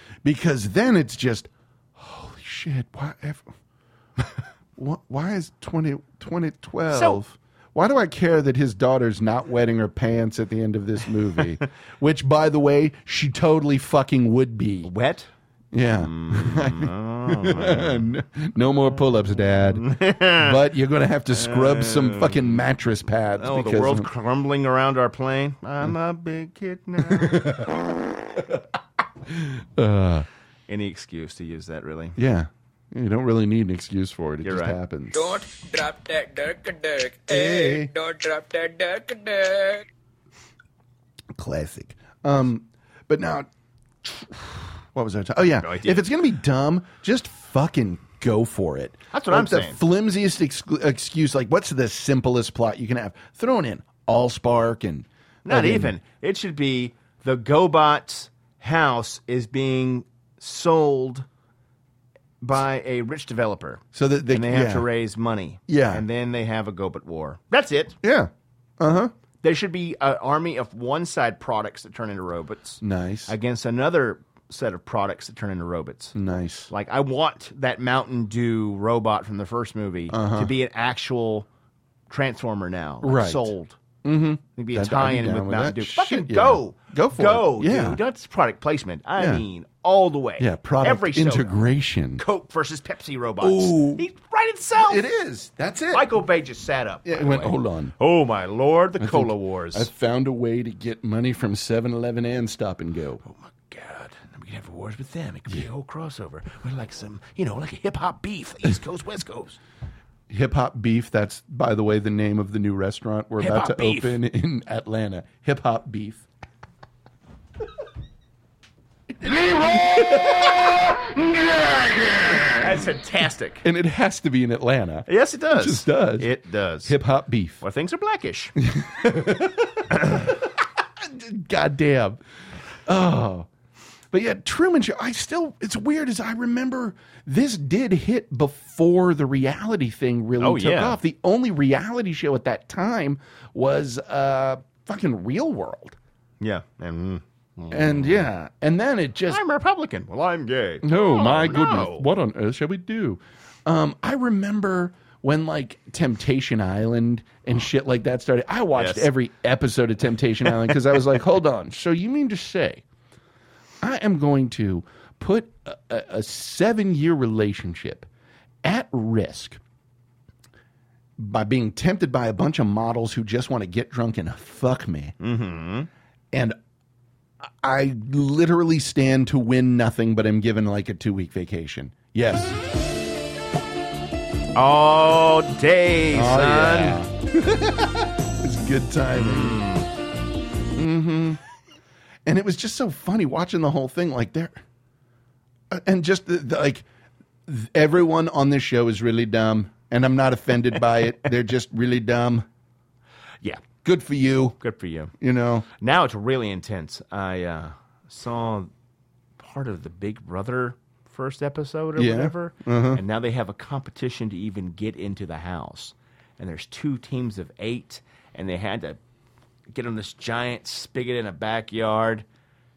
because then it's just holy shit. Why? If, wh- why is 20, 2012? why do I care that his daughter's not wetting her pants at the end of this movie? Which, by the way, she totally fucking would be. Wet? Yeah. Mm, no more pull ups, Dad. but you're going to have to scrub some fucking mattress pads. Uh, Oh, the because- world crumbling around our plane. I'm a big kid now. Uh, Any excuse to use that, really? yeah. You don't really need an excuse for it. It You're just right. happens. Don't drop that duck a duck. Hey. Don't drop that duck a duck. Classic. Um, but now, what was I talking? Oh yeah, if it's gonna be dumb, just fucking go for it. That's what Like I'm the saying. Flimsiest ex- excuse, like what's the simplest plot you can have? Thrown in Allspark and Not I mean, even. It should be the GoBot's house is being sold by a rich developer. So that they- and they have yeah. to raise money. Yeah. And then they have a GoBot war. That's it. Yeah. Uh huh. There should be an army of one side products that turn into robots Nice. against another set of products that turn into robots. Nice. Like I want that Mountain Dew robot from the first movie Uh-huh. to be an actual transformer now, like Right. Sold. Mm-hmm. It'd be a tie-in with Mountain Dew. Fucking go, Go for go, it. Yeah. dude. That's product placement. I Yeah. mean, all the way. Yeah. Product Every soda. integration. Coke versus Pepsi robots. Ooh. He- right itself. It is. That's it. Michael Bay just sat up. Yeah, by it the went, way. hold on. Oh my lord, the I think cola wars. Oh, I found a way to get money from 7 Eleven and Stop and Go. God, we could have wars with them. It could be a whole crossover. We're like some, you know, like a hip hop beef, East Coast, West Coast. Hip Hop Beef, that's, by the way, the name of the new restaurant we're Hip about to Hop Beef. open in Atlanta. Hip Hop Beef. That's fantastic. And it has to be in Atlanta. Yes, it does. It just does. It does. Hip Hop Beef. Well, things are blackish. Goddamn. Oh. But yeah, Truman Show, I still, it's weird as I remember this did hit before the reality thing really Oh, took yeah. off. The only reality show at that time was uh, fucking Real World. yeah. And, Mm. And yeah, and then it just. I'm Republican. Well, I'm gay. No, Oh, my no. goodness. What on earth shall we do? Um, I remember when like Temptation Island and shit like that started. I watched Yes. every episode of Temptation Island because I was like, hold on. So you mean to say I am going to put a, a, a seven year relationship at risk by being tempted by a bunch of models who just want to get drunk and fuck me. Mm-hmm. And I literally stand to win nothing, but I'm given like a two week vacation. Yes. All day, Oh, son. yeah. it's good timing. Mm-hmm. And it was just so funny watching the whole thing. Like there, uh, and just the, the, like th- everyone on this show is really dumb, and I'm not offended by it. They're just really dumb. Yeah. Good for you. Good for you. You know. Now it's really intense. I uh, saw part of the Big Brother first episode or Yeah. whatever, Uh-huh. and now they have a competition to even get into the house. And there's two teams of eight, and they had to get on this giant spigot in a backyard